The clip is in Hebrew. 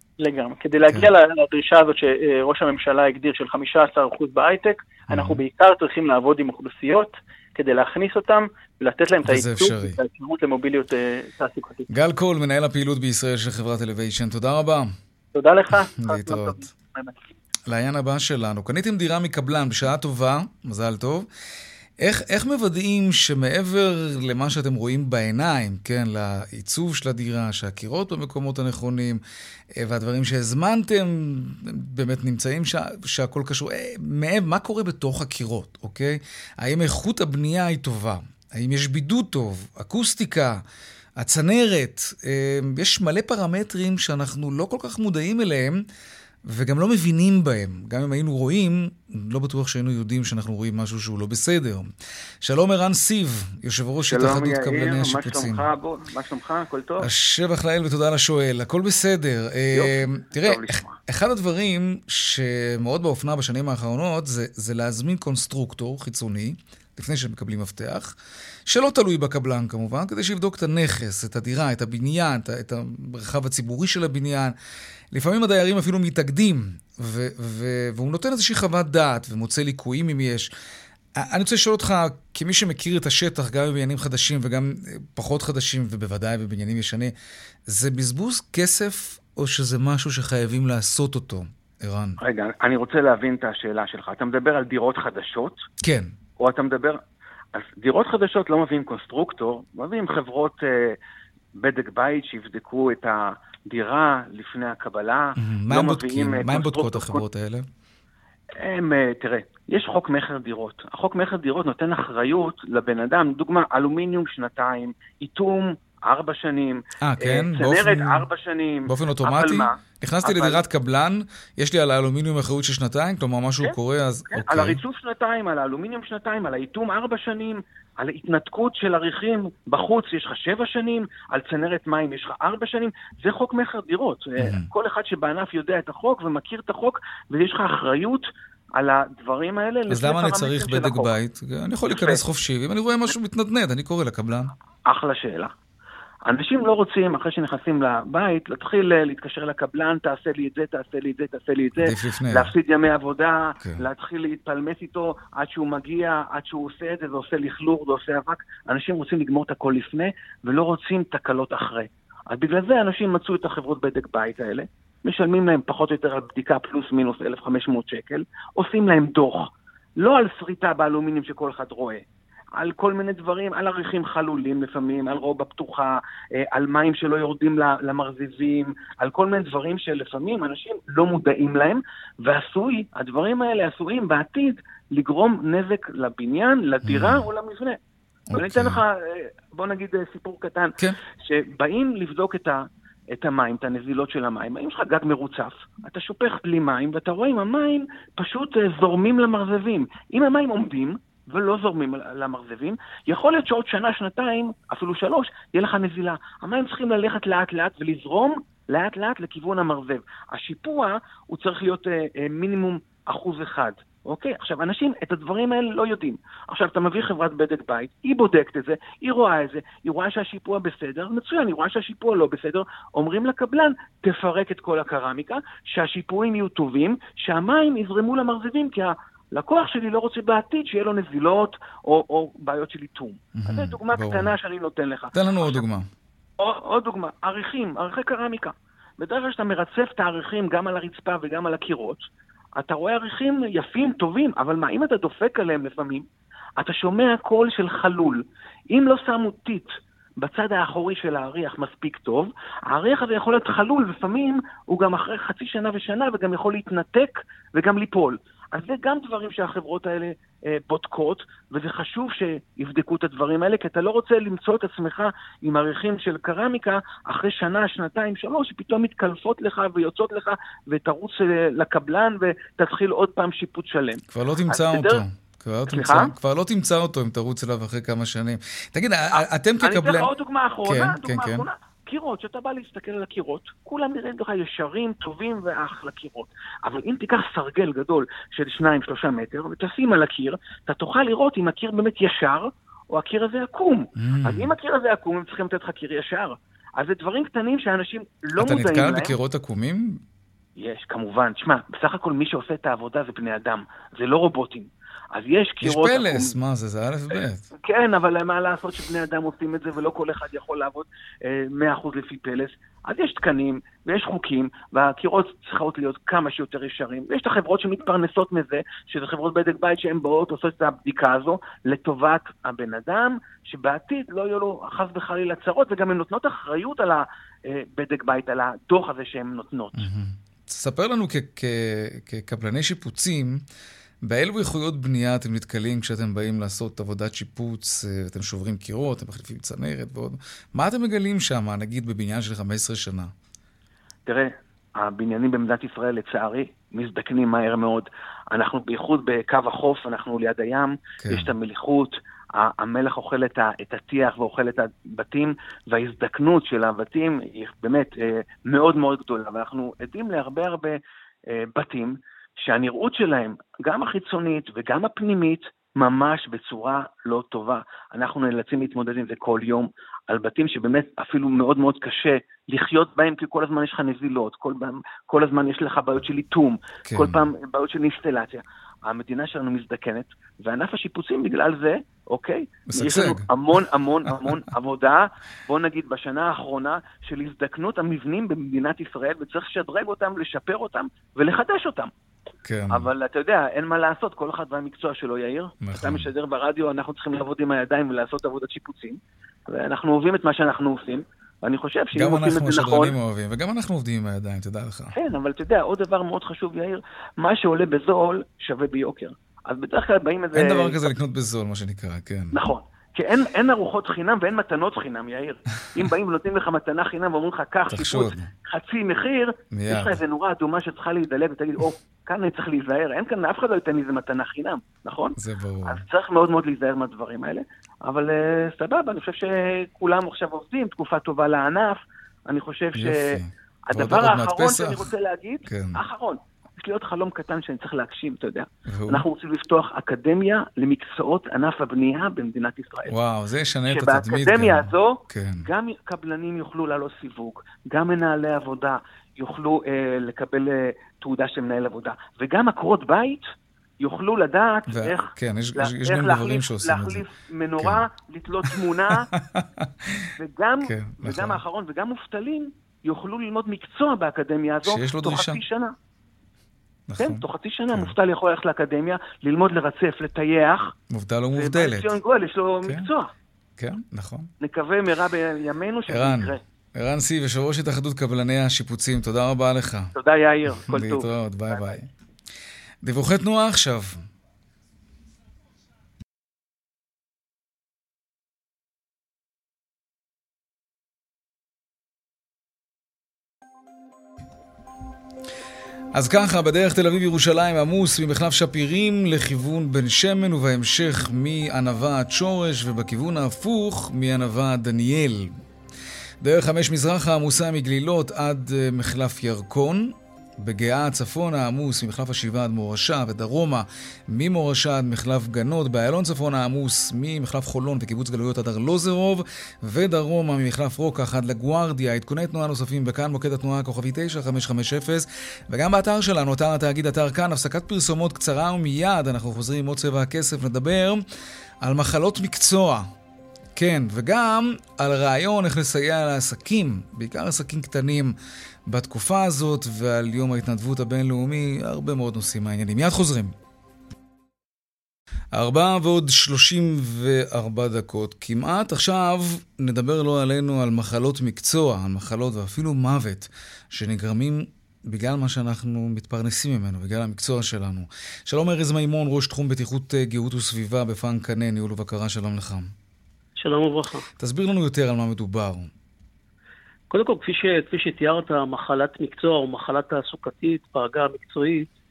לגמרי. כדי להגיע כן. לדרישה הזאת שראש הממשלה הגדיר של 15% בהייטק, אנחנו בעיקר צריכים לעבוד עם אוכלוסיות כדי להכניס אותם ולתת להם את הייצוג ואת האפשרות למוביליות אה, תעסוקתית. גל קול, מנהל הפעילות בישראל של חברת אלוויישן, תודה רבה. תודה לך. להתראות. לעניין הבא שלנו, קניתם דירה מקבלן בשעה טובה, מזל טוב. איך, איך מוודאים שמעבר למה שאתם רואים בעיניים, כן, לעיצוב של הדירה, שהקירות במקומות הנכונים, אה, והדברים שהזמנתם באמת נמצאים שה, שהכל קשור, אה, מה קורה בתוך הקירות, אוקיי? האם איכות הבנייה היא טובה? האם יש בידוד טוב? אקוסטיקה? הצנרת? אה, יש מלא פרמטרים שאנחנו לא כל כך מודעים אליהם. וגם לא מבינים בהם. גם אם היינו רואים, לא בטוח שהיינו יודעים שאנחנו רואים משהו שהוא לא בסדר. שלום ערן סיב, יושב ראש התאחדות קבלני השיפוצים. שלום יאיר, מה שלומך? מה שלומך? הכל טוב? השבח לאל ותודה לשואל, הכל בסדר. אה, יופי, תראה, אחד הדברים שמאוד באופנה בשנים האחרונות זה, זה להזמין קונסטרוקטור חיצוני, לפני שמקבלים מפתח, שלא תלוי בקבלן כמובן, כדי שיבדוק את הנכס, את הדירה, את הבניין, את המרחב הציבורי של הבניין. לפעמים הדיירים אפילו מתאגדים, ו- ו- והוא נותן איזושהי חוות דעת ומוצא ליקויים אם יש. אני רוצה לשאול אותך, כמי שמכיר את השטח, גם בבניינים חדשים וגם פחות חדשים, ובוודאי בבניינים ישנים, זה בזבוז כסף או שזה משהו שחייבים לעשות אותו, ערן? רגע, אני רוצה להבין את השאלה שלך. אתה מדבר על דירות חדשות? כן. או אתה מדבר... אז דירות חדשות לא מביאים קונסטרוקטור, מביאים חברות אה, בדק בית שיבדקו את ה... דירה לפני הקבלה. מה לא הם בודקים? אה, מה הם בודקות החברות האלה? הם, אה, תראה, יש חוק מכר דירות. החוק מכר דירות נותן אחריות לבן אדם, דוגמה, אלומיניום שנתיים, איתום ארבע שנים, אה, כן? אה, צנרת באופן- ארבע שנים. באופן אוטומטי? אבל מה? נכנסתי אבל- לדירת קבלן, יש לי על האלומיניום אחריות של שנתיים, כלומר משהו כן, קורה, אז כן, על אוקיי. הריצוף שנתיים, על האלומיניום שנתיים, על האיתום ארבע שנים, על התנתקות של עריכים בחוץ יש לך שבע שנים, על צנרת מים יש לך ארבע שנים, זה חוק מכר דירות. אה, כל אחד שבענף יודע את החוק ומכיר את החוק, ויש לך אחריות על הדברים האלה. אז למה אני צריך בדק. בית? אני יכול. להיכנס חופשי, ואם אני רואה משהו מתנדנד, אני קורא לקבלן. אחלה שאלה. אנשים לא רוצים, אחרי שנכנסים לבית, להתחיל אה, להתקשר לקבלן, תעשה לי את זה, תעשה לי את זה, תעשה לי את זה. עדיף לפני. להפסיד ימי עבודה, כן. להתחיל להתפלמס איתו עד שהוא מגיע, עד שהוא עושה את זה, זה עושה לכלוך, זה עושה אבק. אנשים רוצים לגמור את הכל לפני, ולא רוצים תקלות אחרי. אז בגלל זה אנשים מצאו את החברות בדק בית האלה, משלמים להם פחות או יותר על בדיקה פלוס מינוס 1,500 שקל, עושים להם דוח. לא על שריטה באלומיניום שכל אחד רואה. על כל מיני דברים, על עריכים חלולים לפעמים, על רובה פתוחה, אה, על מים שלא יורדים למרזיבים, על כל מיני דברים שלפעמים אנשים לא מודעים להם, ועשוי, הדברים האלה עשויים בעתיד לגרום נזק לבניין, לדירה או למבנה. ואני אתן לך, אה, בוא נגיד אה, סיפור קטן, כן. שבאים לבדוק את ה... את המים, את הנזילות של המים. אם יש לך גג מרוצף, אתה שופך בלי מים, ואתה רואה אם המים פשוט זורמים למרזבים. אם המים עומדים ולא זורמים למרזבים, יכול להיות שעוד שנה, שנתיים, אפילו שלוש, יהיה לך נזילה. המים צריכים ללכת לאט-לאט ולזרום לאט-לאט לכיוון המרזב. השיפוע הוא צריך להיות אה, אה, מינימום אחוז אחד. אוקיי? עכשיו, אנשים את הדברים האלה לא יודעים. עכשיו, אתה מביא חברת בדק בית, היא בודקת את זה, היא רואה את זה, היא רואה שהשיפוע בסדר, מצוין, היא רואה שהשיפוע לא בסדר, אומרים לקבלן, תפרק את כל הקרמיקה, שהשיפועים יהיו טובים, שהמים יזרמו למרזבים, כי הלקוח שלי לא רוצה בעתיד שיהיה לו נזילות או, או בעיות של איתום. אז זו דוגמה ברור. קטנה שאני נותן לך. תן לנו עוד דוגמה. עוד, עוד דוגמה, עריכים, עריכי קרמיקה. בדרך כלל כשאתה מרצף את העריכים גם על הרצפה וגם על הקירות, אתה רואה עריכים יפים, טובים, אבל מה, אם אתה דופק עליהם לפעמים, אתה שומע קול של חלול. אם לא שמו טיט בצד האחורי של האריח מספיק טוב, האריח הזה יכול להיות חלול, לפעמים הוא גם אחרי חצי שנה ושנה וגם יכול להתנתק וגם ליפול. אז זה גם דברים שהחברות האלה אה, בודקות, וזה חשוב שיבדקו את הדברים האלה, כי אתה לא רוצה למצוא את עצמך עם עריכים של קרמיקה אחרי שנה, שנתיים, שלוש, שפתאום מתקלפות לך ויוצאות לך, ותרוץ אה, לקבלן ותתחיל עוד פעם שיפוט שלם. כבר לא תמצא אותו. בדרך- כבר לא? תמצא, כבר לא תמצא אותו אם תרוץ אליו אחרי כמה שנים. תגיד, אתם אני אתן כקבלן... לך עוד דוגמה אחרונה, כן, דוגמה כן, כן. קירות, כשאתה בא להסתכל על הקירות, כולם נראים לך ישרים, טובים ואחלה קירות. אבל אם תיקח סרגל גדול של שניים, שלושה מטר, ותשים על הקיר, אתה תוכל לראות אם הקיר באמת ישר, או הקיר הזה עקום. Mm. אז אם הקיר הזה עקום, הם צריכים לתת לך קיר ישר. אז זה דברים קטנים שאנשים לא אתה מודעים נתקל להם. בקירות עקומים? יש, כמובן. תשמע, בסך הכל מי שעושה את העבודה זה בני אדם, זה לא רובוטים. אז יש יש קירות... פלס, עקומים. מה זה, זה א' ב'. כן, אבל מה לעשות שבני אדם עושים את זה ולא כל אחד יכול לעבוד אה, 100% לפי פלס. אז יש תקנים ויש חוקים, והקירות צריכות להיות כמה שיותר ישרים. ויש את החברות שמתפרנסות מזה, שזה חברות בדק בית שהן באות, עושות את הבדיקה הזו לטובת הבן אדם, שבעתיד לא יהיו לו חס וחלילה צרות, וגם הן נותנות אחריות על הבדק בית, על הדוח הזה שהן נותנות. ספר לנו כ- כ- כקבלני שיפוצים, באילו איכויות בנייה אתם נתקלים כשאתם באים לעשות עבודת שיפוץ, אה, אתם שוברים קירות, אתם מחליפים צנרת ועוד, מה אתם מגלים שם, נגיד בבניין של 15 שנה? תראה, הבניינים במדינת ישראל, לצערי, מזדקנים מהר מאוד. אנחנו בייחוד בקו החוף, אנחנו ליד הים, כן. יש את המליחות, המלח אוכל את, ה, את הטיח ואוכל את הבתים, וההזדקנות של הבתים היא באמת אה, מאוד מאוד גדולה. ואנחנו עדים להרבה הרבה אה, בתים שהנראות שלהם, גם החיצונית וגם הפנימית, ממש בצורה לא טובה. אנחנו נאלצים להתמודד עם זה כל יום, על בתים שבאמת אפילו מאוד מאוד קשה לחיות בהם, כי כל הזמן יש לך נזילות, כל, פעם- כל הזמן יש לך בעיות של איתום, כן. כל פעם בעיות של אינסטלציה. המדינה שלנו מזדקנת, וענף השיפוצים בגלל זה, אוקיי? משגשג. יש לנו המון המון המון עבודה, בוא נגיד בשנה האחרונה, של הזדקנות המבנים במדינת ישראל, וצריך לשדרג אותם, לשפר אותם ולחדש אותם. כן. אבל אתה יודע, אין מה לעשות, כל אחד והמקצוע שלו, יאיר. נכון. אתה משדר ברדיו, אנחנו צריכים לעבוד עם הידיים ולעשות עבודת שיפוצים, ואנחנו אוהבים את מה שאנחנו עושים, ואני חושב שאם עושים את זה נכון... גם אנחנו השדרנים אוהבים, וגם אנחנו עובדים עם הידיים, תדע לך. כן, אבל אתה יודע, עוד דבר מאוד חשוב, יאיר, מה שעולה בזול שווה ביוקר. אז בדרך כלל באים איזה... אין דבר כזה לקנות בזול, מה שנקרא, כן. נכון. כי אין, אין ארוחות חינם ואין מתנות חינם, יאיר. אם באים ונותנים לך מתנה חינם ואומרים לך, קח שיפוץ חצי מחיר. יש לך איזה נורה אדומה שצריכה להידלק ותגיד, או, כאן אני צריך להיזהר. אין כאן, אף אחד לא ייתן לי איזה מתנה חינם, נכון? זה ברור. אז צריך מאוד מאוד להיזהר מהדברים האלה. אבל uh, סבבה, אני חושב שכולם עכשיו עובדים, תקופה טובה לענף. אני חושב שהדבר האחרון שאני רוצה להגיד, כן. האחרון, יש לי עוד חלום קטן שאני צריך להגשים, אתה יודע. והוא? אנחנו רוצים לפתוח אקדמיה למקצועות ענף הבנייה במדינת ישראל. וואו, זה ישנה את התדמית. שבאקדמיה הזו, כן. גם קבלנים יוכלו לעלות סיווג, גם מנהלי עבודה יוכלו אה, לקבל אה, תעודה של מנהל עבודה, וגם עקרות בית יוכלו לדעת ו... איך, כן, יש, לה, יש איך להחליף, להחליף מנורה, כן. לתלות תמונה, וגם, כן, וגם נכון. האחרון, וגם מובטלים יוכלו ללמוד מקצוע באקדמיה הזו תוך חצי שנה. נכון. כן, תוך חצי שנה כן. מובטל יכול ללכת לאקדמיה, ללמוד לרצף, לטייח. מובטל או מובטלת. ובן גואל יש לו כן. מקצוע. כן, נכון. נקווה מהרה בימינו שזה יקרה. ערן סיב, יושב ראש התאחדות קבלני השיפוצים, תודה רבה לך. תודה יאיר, כל טוב. להתראות, ביי ביי. דיווחי תנועה עכשיו. אז ככה, בדרך תל אביב-ירושלים עמוס ממחלף שפירים לכיוון בן שמן ובהמשך מענווה עד שורש ובכיוון ההפוך מענווה עד דניאל. דרך חמש מזרחה עמוסה מגלילות עד אה, מחלף ירקון. בגאה צפונה עמוס ממחלף השבעה עד מורשה ודרומה ממורשה עד מחלף גנות, באיילון צפונה עמוס ממחלף חולון וקיבוץ גלויות עד ארלוזרוב ודרומה ממחלף רוקח עד לגוארדיה. עדכוני תנועה נוספים בכאן מוקד התנועה הכוכבי 9550 וגם באתר שלנו, אתר התאגיד אתר כאן, הפסקת פרסומות קצרה ומיד אנחנו חוזרים עם עוד צבע הכסף לדבר על מחלות מקצוע. כן, וגם על רעיון איך לסייע לעסקים, בעיקר עסקים קטנים, בתקופה הזאת, ועל יום ההתנדבות הבינלאומי, הרבה מאוד נושאים מעניינים. מיד חוזרים. ארבעה ועוד שלושים וארבע דקות כמעט. עכשיו נדבר לא עלינו על מחלות מקצוע, על מחלות ואפילו מוות שנגרמים בגלל מה שאנחנו מתפרנסים ממנו, בגלל המקצוע שלנו. שלום ארז מימון, ראש תחום בטיחות אה, גאות וסביבה בפאן קנה, ניהול ובקרה, שלום לך. שלום וברכה. תסביר לנו יותר על מה מדובר. קודם כל, כפי, ש, כפי שתיארת, מחלת מקצוע או מחלה תעסוקתית בעגה המקצועית,